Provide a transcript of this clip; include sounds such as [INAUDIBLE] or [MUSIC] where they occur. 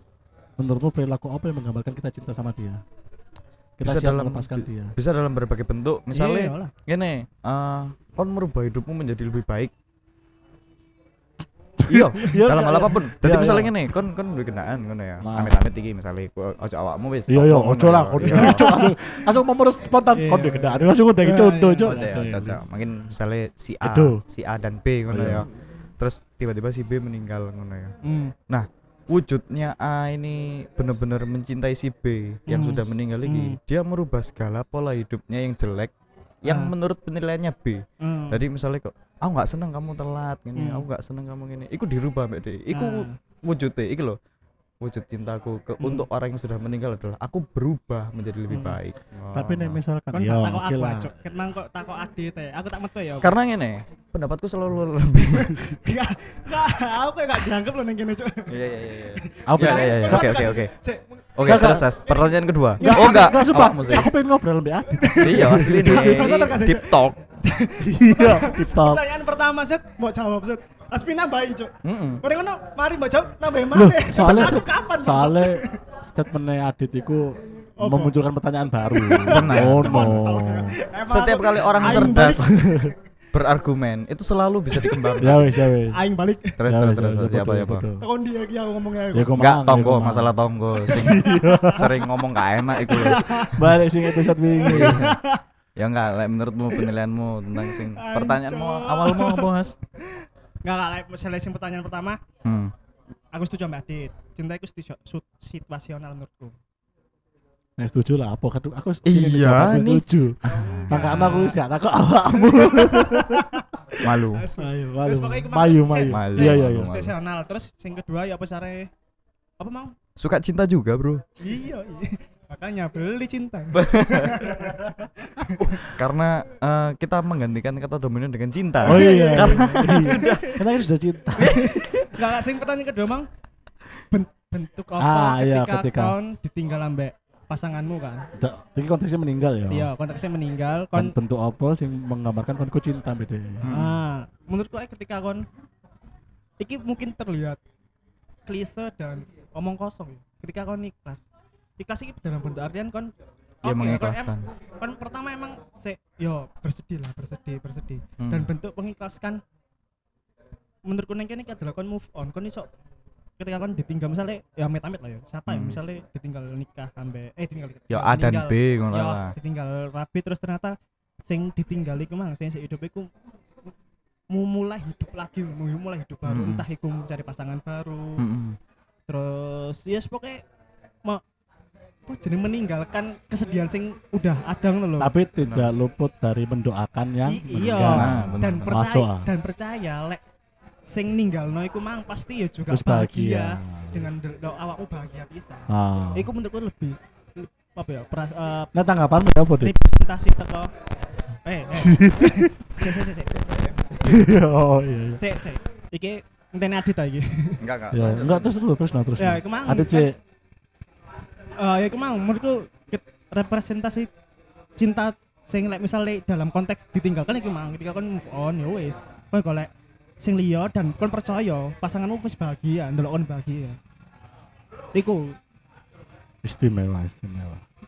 menurutmu perilaku apa yang menggambarkan kita cinta sama dia kita Bisa siap dalam- melepaskan dia Bisa dalam berbagai bentuk. Iya Misalnya lah. gini, eh kon merubah hidupmu menjadi lebih baik. Iya, Iya, dalam iya, hal iya. apa pun. Jadi Iya, misalnya iya. gini, kon kon duwe kenaan ngono ya. Nah. Amit-amit iki misalnya ojo awakmu wis. iya iya ojo lah ya. kon Iya. Cuk, langsung langsung memerus spontan Iya. kon di kendaraan langsung udah Iya, contoh iya. Ojo ya, ojo, ojo. Mungkin misalnya si A, si A dan B ngono Iya. ya. Terus tiba-tiba si B meninggal ngono ya. Hmm. Wujudnya A ini benar-benar mencintai si B yang Hmm. sudah meninggal ini. Hmm. Dia merubah segala pola hidupnya yang jelek yang menurut penilaiannya B. Hmm. Jadi misalnya kok aku nggak seneng kamu telat gini, Hmm. aku nggak seneng kamu gini. Iku dirubah mbak D. Iku Ah. wujudnya, iki loh. wujud cintaku ke Hmm. untuk orang yang sudah meninggal adalah aku berubah menjadi lebih Hmm. baik. Tapi nih misalkan Kon ya tak takok oke aku. Ket mang kok takok adit teh. Aku tak metu ya. karena ngene, pendapatku selalu lebih. [LAUGHS] Enggak, enggak, aku kayak enggak dianggap loh ning kene, Cuk. Iya iya iya. iya. Aku Iya, iya, Oke, oke, kasih. oke. Cek, Oke, Enggak, terus Sas. pertanyaan kedua. Enggak, oh enggak, enggak sumpah. awakmu sih. Aku pengen ngobrol lebih adit. iya asli nih. Masa terkasih, Deep talk. Iya, TikTok. Pertanyaan pertama, Set, mau jawab, Set. Aspi nambahi, Cuk. Mm-mm. Ora ngono, mari mbok jawab nambahin Loh, maneh. soalnya Aku kapan, soalnya statementnya Adit itu memunculkan pertanyaan baru. [LAUGHS] Benar. Oh no. Setiap kali orang cerdas [LAUGHS] berargumen itu selalu bisa dikembangkan. Ya wis, ya wis. Aing balik. Terus Ya terus terus ya terus, siapa betul, siapa? betul. Tekon dia iki aku ngomongnya Ya aku. iku Enggak ya tonggo, iku masalah tonggo sing [LAUGHS] sering ngomong gak enak itu loh. Balik sing episode wingi. Ya enggak, lek menurutmu [LAUGHS] penilaianmu tentang sing pertanyaanmu awalmu apa, Mas? Enggak enggak like, misalnya sing pertanyaan pertama, Hmm. aku setuju sama Adit. Cinta itu situasional menurutku. Nah, setuju lah apa kadung aku Iya, aku setuju. Mangkane aku wis gak takut awakmu. [LAUGHS] Malu. Malu. Mayu, mang- mayu. Mayu. Iya, iya, iya. Malu. Situasional. Terus sing kedua ya apa cara apa mau? Suka cinta juga, Bro. Iya, iya. Makanya beli cinta. [LAUGHS] Karena eh, kita menggantikan kata dominan dengan cinta. Oh iya. [LAUGHS] Karena sudah. Kita kan sudah cinta. Enggak, [LAUGHS] enggak, sing pertanyaan kedua mang ben- bentuk apa Ah, iya, ketika, ketika. kon ditinggal ambek pasanganmu kan? Iki konteksnya meninggal ya. Iya, konteksnya meninggal Kon bentuk apa sing menggambarkan konku cinta beda. Hmm. Ah, menurutku eh, ketika kon iki mungkin terlihat klise dan omong kosong ya. Ketika kon ikhlas. Iki dalam bentuk artian kon dia oke, mengikhlaskan. kon, kon pertama emang se yo bersedih lah, bersedih, bersedih. Hmm. Dan bentuk mengikhlaskan menurutku neng kene adalah kon move on, kon iso ketika kon ditinggal misalnya ya amit-amit lah ya. Siapa ya Hmm. misalnya ditinggal nikah ambe eh tinggal Ya A dan. B ngono ya lah. ditinggal rapi terus ternyata sing ditinggal iku mang sing hidup iku mau mulai hidup lagi mau mulai hidup baru Mm-mm. entah iku mencari pasangan baru Mm-mm. terus ya yes, pokoknya mau apa jadi meninggalkan kesedihan sing udah ada ngono loh Tapi tidak luput dari mendoakan yang I- iya. Nah, dan percaya Masuk, dan percaya lek sing ninggalno iku mang pasti ya juga Terus bahagia, bahagia. dengan de- do- awakmu bahagia bisa Ah. iku menurutku lebih apa ya pras, eh, Nah tanggapanmu ya apa deh? representasi teko eh eh sik sik sik oh iya. iya. sik sik iki ngenteni adit ta iki Enggak, enggak. Ya, enggak terus dulu terus nah terus. ya nah. iku mang Ada sih eh ya iku mang menurutku representasi cinta sing lek misalnya dalam konteks ditinggalkan iku mang ketika kon move on ya wis kowe golek sing liya dan kon percaya pasanganmu wis bahagia ndelok kon bahagia iku istimewa istimewa.